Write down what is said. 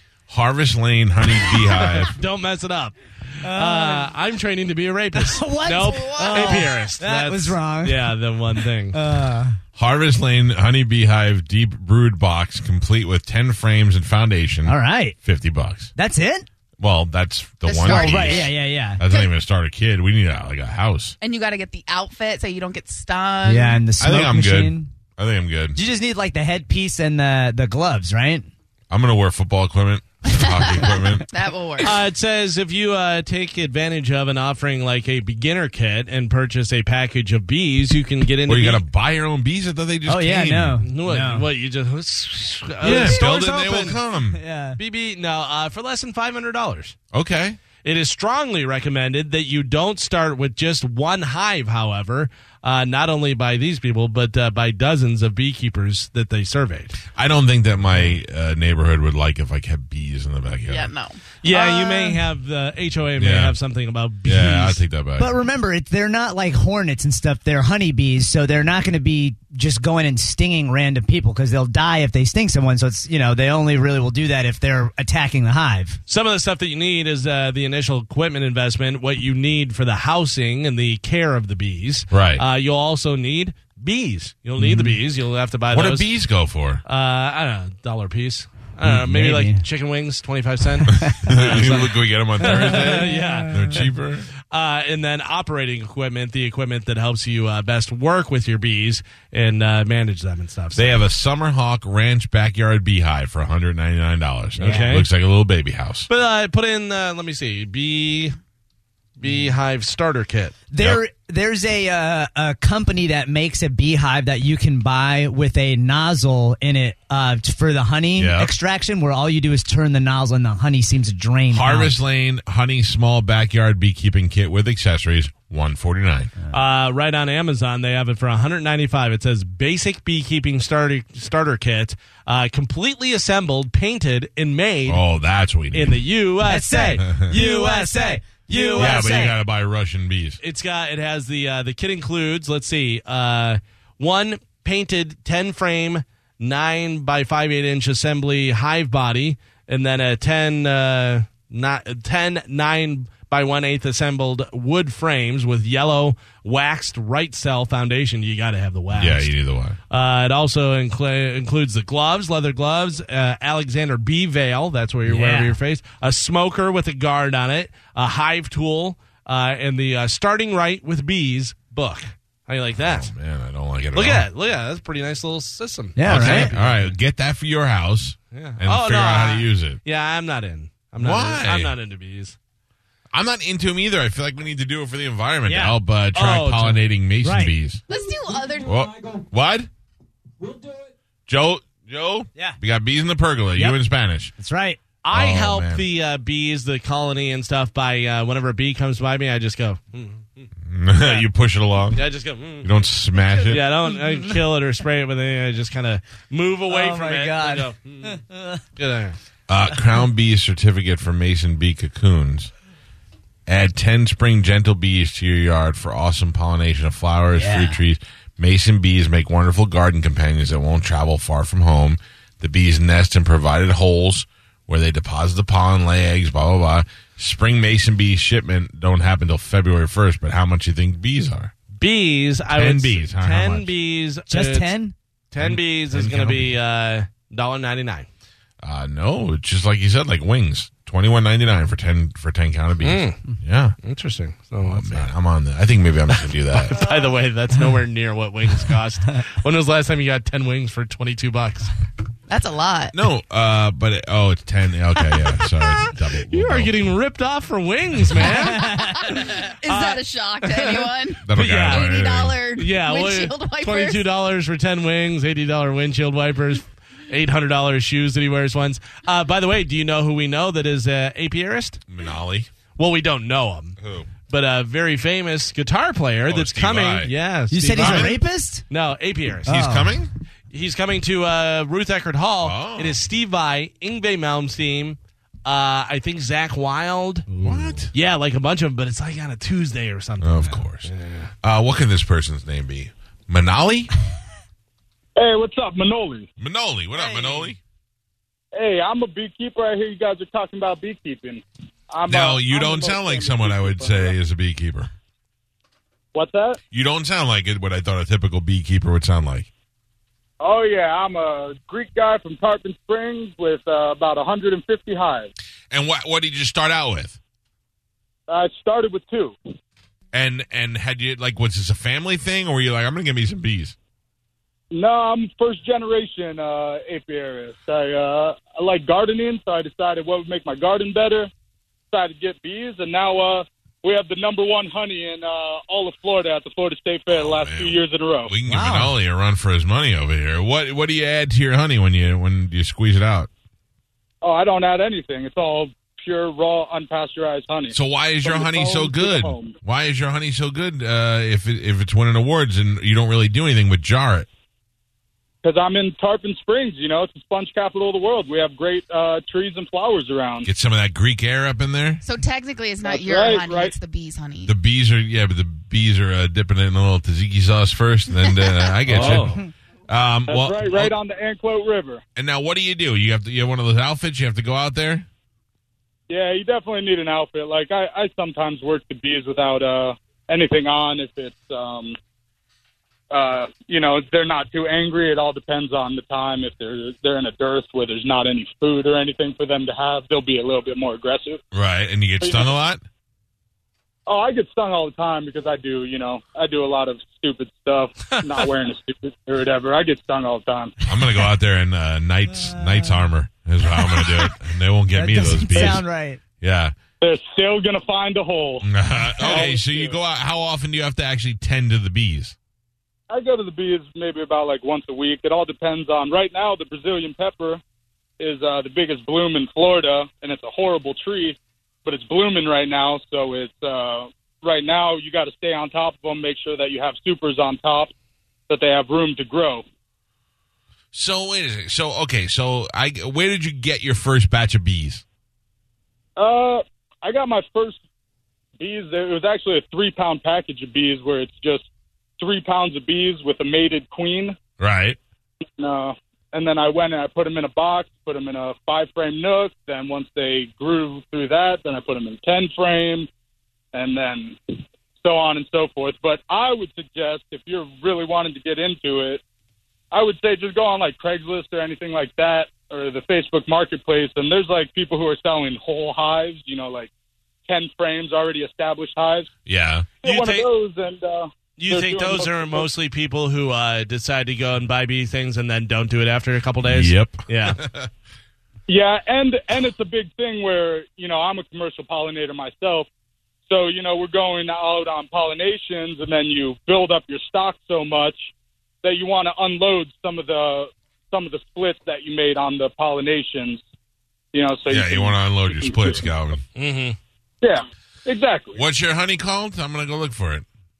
Harvest Lane Honey Beehive. Don't mess it up. Uh, I'm training to be a rapist. What? Nope. Whoa. Apiarist. That That's- was wrong. Uh. Yeah, the one thing. Harvest Lane Honey Beehive deep brood box, complete with ten frames and foundation. All right. Fifty bucks. That's it? Well, that's the The one. starter piece. kit. Right, yeah, yeah, yeah. That's not even a starter kid. We need a, like a house. And you got to get the outfit so you don't get stung. yeah, and the I smoke think I'm machine. good. I think I'm good. You just need like the headpiece and the the gloves, right? I'm gonna wear football equipment, hockey equipment. that will work. Uh, it says if you uh, take advantage of an offering like a beginner kit and purchase a package of bees, you can get into. Well, you bee- gotta buy your own bees. I thought they just. Oh yeah, came. no. What, no. what you just? Uh, Yeah, the build store's it. and They will open. come. Yeah. BB, no, uh, for less than five hundred dollars. Okay. It is strongly recommended that you don't start with just one hive, however, uh, not only by these people, but uh, by dozens of beekeepers that they surveyed. I don't think that my uh, neighborhood would like if I kept bees in the backyard. yeah, no. Yeah, you may have uh, the HOA may Uh, yeah. have something about bees. Yeah, I take that back. But remember, it, they're not like hornets and stuff. They're honeybees, so they're not going to be just going and stinging random people because they'll die if they sting someone. So it's you know they only really will do that if they're attacking the hive. Some of the stuff that you need is uh, the initial equipment investment, what you need for the housing and the care of the bees. Right. Mm-hmm. Uh, you'll also need bees. You'll need the bees. You'll have to buy what do those. bees go for? Uh, I don't know, dollar piece. I don't know, maybe, Maybe. like chicken wings, twenty five cent. You Look, we get them on Thursday. yeah. They're cheaper. Uh, and then operating equipment, the equipment that helps you uh, best work with your bees and uh, manage them and stuff. So, They have a Summerhawk Ranch backyard beehive for $199. Okay. Looks like a little baby house. but uh, put in, uh, let me see, bee beehive starter kit. There, there's a uh, a company that makes a beehive that you can buy with a nozzle in it uh, t- for the honey Yeah. extraction, where all you do is turn the nozzle and the honey seems to drain. out. Harvest Lane Honey Small Backyard Beekeeping Kit with accessories, one forty nine. Uh, right on Amazon, they have it for 195. It says basic beekeeping starter starter kit, uh, completely assembled, painted, and made Oh, that's what we need. in the USA, That's USA, USA. yeah, but you gotta buy Russian bees. It's got it has the uh, the kit includes. Let's see, uh, one painted ten frame nine by five eight inch assembly hive body, and then a 10, uh, not, 10 9 by one eighth assembled wood frames with yellow waxed right cell foundation. You got to have the wax. Yeah, you need the one. Uh, it also incl- includes the gloves, leather gloves, uh, Alexander B veil. That's where you're Yeah. wearing over your face. A smoker with a guard on it. A hive tool, uh, and the uh, starting right with bees book. How you like that? Oh, Man, I don't like it. At Look all. at that. Look at that. That's a pretty nice little system. Yeah, Okay, right. all right. Get that for your house Yeah. and Oh, figure no, out how I- to use it. Yeah, I'm not in. I'm not. Why? In, I'm not into bees. I'm not into them either. I feel like we need to do it for the environment Yeah. to help uh, try Oh, pollinating mason right. bees. Let's do other. What? what? We'll do it. Joe, Joe, Yeah. we got bees in the pergola. Yep. You in Spanish? That's right. I Oh, help man. the uh, bees, the colony and stuff by uh, whenever a bee comes by me, I just go. "Hmm." you push it along. I just go. "Hmm." You don't smash it. Yeah, I don't I don't kill it or spray it, but then I just kind of move away Oh, from my it. and God. go, "Hmm." Get out of here. Uh, Crown Bee certificate for Mason Bee cocoons. Add 10 spring gentle bees to your yard for awesome pollination of flowers, Yeah. fruit trees. Mason bees make wonderful garden companions that won't travel far from home. The bees nest in provided holes where they deposit the pollen, lay eggs, blah, blah, blah. Spring mason bee shipment don't happen till February 1st, but how much you think bees are? Bees, I 10 would s- bees, huh? How ten much? bees, Just it's- ten. Ten bees is 10 going to cow be uh dollar ninety nine. Uh, no, it's just like you said, like wings. Twenty one ninety nine for ten for ten count of bees. Yeah. Hmm. Interesting. So Oh man, I'm on the I think maybe I'm just gonna do that. By the way, that's nowhere near what wings cost. when was the last time you got ten wings for twenty two bucks? That's a lot. No, uh, but it, oh, it's ten. Okay, yeah, sorry, it's double. You are double. getting ripped off for wings, man. Is that uh, a shock to anyone? That'll Yeah. guarantee Eighty anything. dollar yeah, windshield wipers. twenty two dollars for ten wings, eighty dollar windshield wipers, eight hundred dollars shoes that he wears once. Uh, by the way, do you know who we know that is an apiarist? Manali. Well, we don't know him, Who? but a very famous guitar player that's Oh, Steve coming. Vai. Yeah, You Steve said he's Vai. a rapist. no apiarist. He's Oh. coming. He's coming to uh, Ruth Eckerd Hall. Oh. It is Steve Vai, Ingve Malmsteen, uh, I think Zach Wild. What? Yeah, like a bunch of them, but it's like on a Tuesday or something. Of course. Uh, what can this person's name be? Manali. Hey, what's up, Manoli? Manoli. What up, Manoli? Hey, I'm a beekeeper. I hear you guys are talking about beekeeping. I'm Now uh, you I'm don't the sound most like someone I would beekeeper. say is a beekeeper. What's that? You don't sound like it. What I thought a typical beekeeper would sound like. Oh yeah, I'm a Greek guy from Tarpon Springs with uh, about 150 hives. And what what did you start out with? I started with two. And and had you like was this a family thing or were you like I'm gonna give me some bees? No, I'm first generation uh, apiarist. I uh, I like gardening, so I decided what would make my garden better. Decided to get bees, and now uh, we have the number one honey in uh, all of Florida at the Florida State Fair the last Oh, man. few years in a row. We can Wow. give Manoli a run for his money over here. What what do you add to your honey when you when you squeeze it out? Oh, I don't add anything. It's all pure, raw, unpasteurized honey. So why is From your the honey so phone to the good? home. Why is your honey so good? Uh, if it, if it's winning awards and you don't really do anything but jar it, Because I'm in Tarpon Springs, you know, it's the sponge capital of the world. We have great uh, trees and flowers around. get some of that Greek air up in there. So technically, it's not That's your right, honey; right. it's the bees' honey. The bees are yeah, but the bees are uh, dipping it in a little tzatziki sauce first, and then uh, I get you. Um, Oh. That's well, right, right on the Anquote River. And now what do you do? You have to you have one of those outfits. You have to go out there. Yeah, you definitely need an outfit. Like, I, I sometimes work the bees without uh, anything on if it's, um, uh, you know, if they're not too angry. It all depends on the time. If they're, they're in a dearth where there's not any food or anything for them to have, they'll be a little bit more aggressive. Right, and you get stung a lot. Oh, I get stung all the time because I do, you know, I do a lot of stupid stuff, not wearing a stupid or whatever. I get stung all the time. I'm gonna go out there in uh, knights knights armor. Is how I'm gonna do it, and they won't get that me doesn't those bees. sound right. Yeah. They're still gonna find a hole. okay, so you go out. How often do you have to actually tend to the bees? I go to the bees maybe about like once a week. It all depends on. Right now, the Brazilian pepper is uh, the biggest bloom in Florida, and it's a horrible tree, but it's blooming right now. So it's uh, right now you got to stay on top of them, make sure that you have supers on top, that they have room to grow. So wait a second. So okay, so I where did you get your first batch of bees? Uh, I got my first bees. It was actually a three pound package of bees, where it's just three pounds of bees with a mated queen. Right. And, uh, and then I went and I put them in a box, put them in a five frame nook. Then once they grew through that, then I put them in ten frame, and then so on and so forth. But I would suggest if you're really wanting to get into it, I would say just go on like Craigslist or anything like that, or the Facebook Marketplace. And there's like people who are selling whole hives, you know, like ten frames already established hives. Yeah. Get You one take- of those, and uh, You they're think doing those are most- mostly people who uh, decide to go and buy bee things and then don't do it after a couple days? Yep. Yeah. Yeah, and and it's a big thing where you know I'm a commercial pollinator myself, so you know we're going out on pollinations, and then you build up your stock so much that you want to unload some of the some of the splits that you made on the pollinations. You know, so Yeah, can- you want to unload your splits, Calvin. Mm-hmm. Yeah, exactly. What's your honey called? I'm going to go look for it.